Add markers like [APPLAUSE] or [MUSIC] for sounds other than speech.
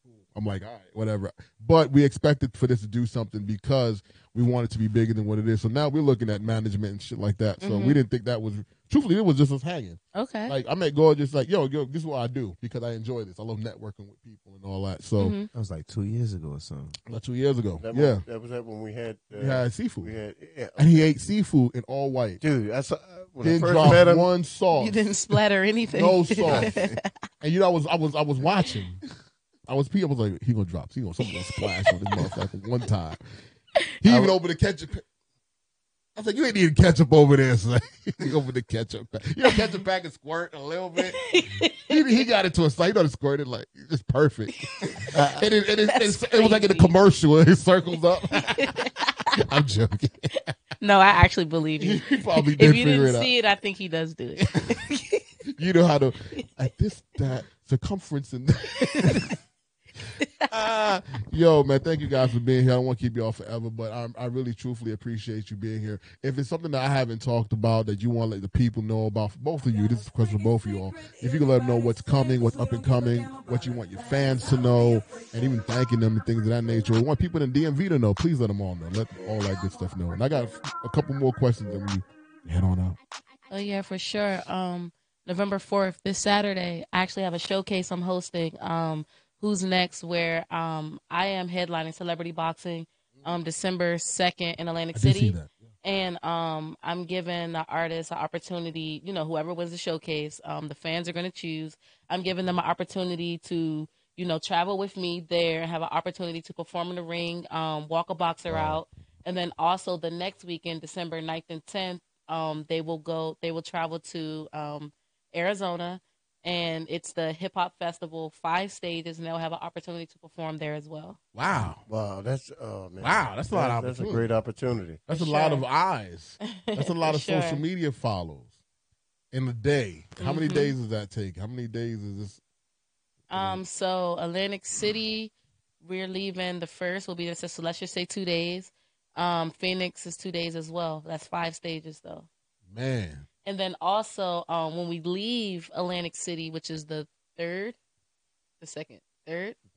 I'm like, all right, whatever. But we expected for this to do something because we want it to be bigger than what it is. So now we're looking at management and shit like that. So Mhm. we didn't think that was truthfully it was just us hanging. Okay. Like I met gorgeous, like yo, yo, this is what I do because I enjoy this. I love networking with people and all that. So Mhm. That was like two years ago or something. about two years ago, That was, yeah, That was that when we had. Uh, we had seafood We had. Yeah. and he ate seafood in all white. Dude, I saw, when I Didn't first met drop him, one sauce. You didn't splatter anything. [LAUGHS] No sauce. [LAUGHS] And you know, I was, I was, I was watching. I was, I was like, he gonna drop, he gonna something gonna splash on this motherfucker one time. He I even was- opened the ketchup. pa- I was like, you ain't even ketchup over there, son. [LAUGHS] he opened the ketchup. pa- You know, ketchup pack and squirt a little bit. He, he got into a site, you know, the squirt it like it's [LAUGHS] perfect. I, And it, and it, That's it, it was like in a crazy. commercial. It circles up. [LAUGHS] I'm [LAUGHS] joking. no, I actually believe you. He probably did [LAUGHS] If you figure it didn't out. see it, I think he does do it. [LAUGHS] You know how to at this that circumference and [LAUGHS] Ah, yo man, thank you guys for being here. I don't want to keep y'all forever, but I, I really truthfully appreciate you being here. If it's something that I haven't talked about that you want to let the people know about, for both of you, this is a question for both of you all. If you can let them know what's coming, what's up and coming, what you want your fans to know, and even thanking them and things of that nature. We want people in DMV to know. Please let them all know. Let all that good stuff know. And I got a, a couple more questions that we head on out. oh yeah, for sure. Um, November 4th, this Saturday, I actually have a showcase I'm hosting. Um, Who's Next, where um, I am headlining celebrity boxing um, December 2nd in Atlantic I did see City. that. And um, I'm giving the artists an opportunity, you know, whoever wins the showcase, um, the fans are going to choose. I'm giving them an opportunity to, you know, travel with me there and have an opportunity to perform in the ring, um, walk a boxer Wow. out. And then also the next weekend, December 9th and 10th, um, they will go, they will travel to um, Arizona. And it's the hip hop festival, five stages, and they'll have an opportunity to perform there as well. Wow. Wow, that's oh man. Wow, that's a lot of That's a opportunity. great opportunity. [CLEARS THROAT] That's For a lot sure. of eyes. [LAUGHS] That's a lot of Sure. social media follows in a day. How many Mhm. days does that take? How many days is this? Um, so Atlantic City, we're leaving the first. We'll be there. So so let's just say two days. Um, Phoenix is two days as well. That's five stages though. Man, And then also, um, when we leave Atlantic City, which is the third, the second, third,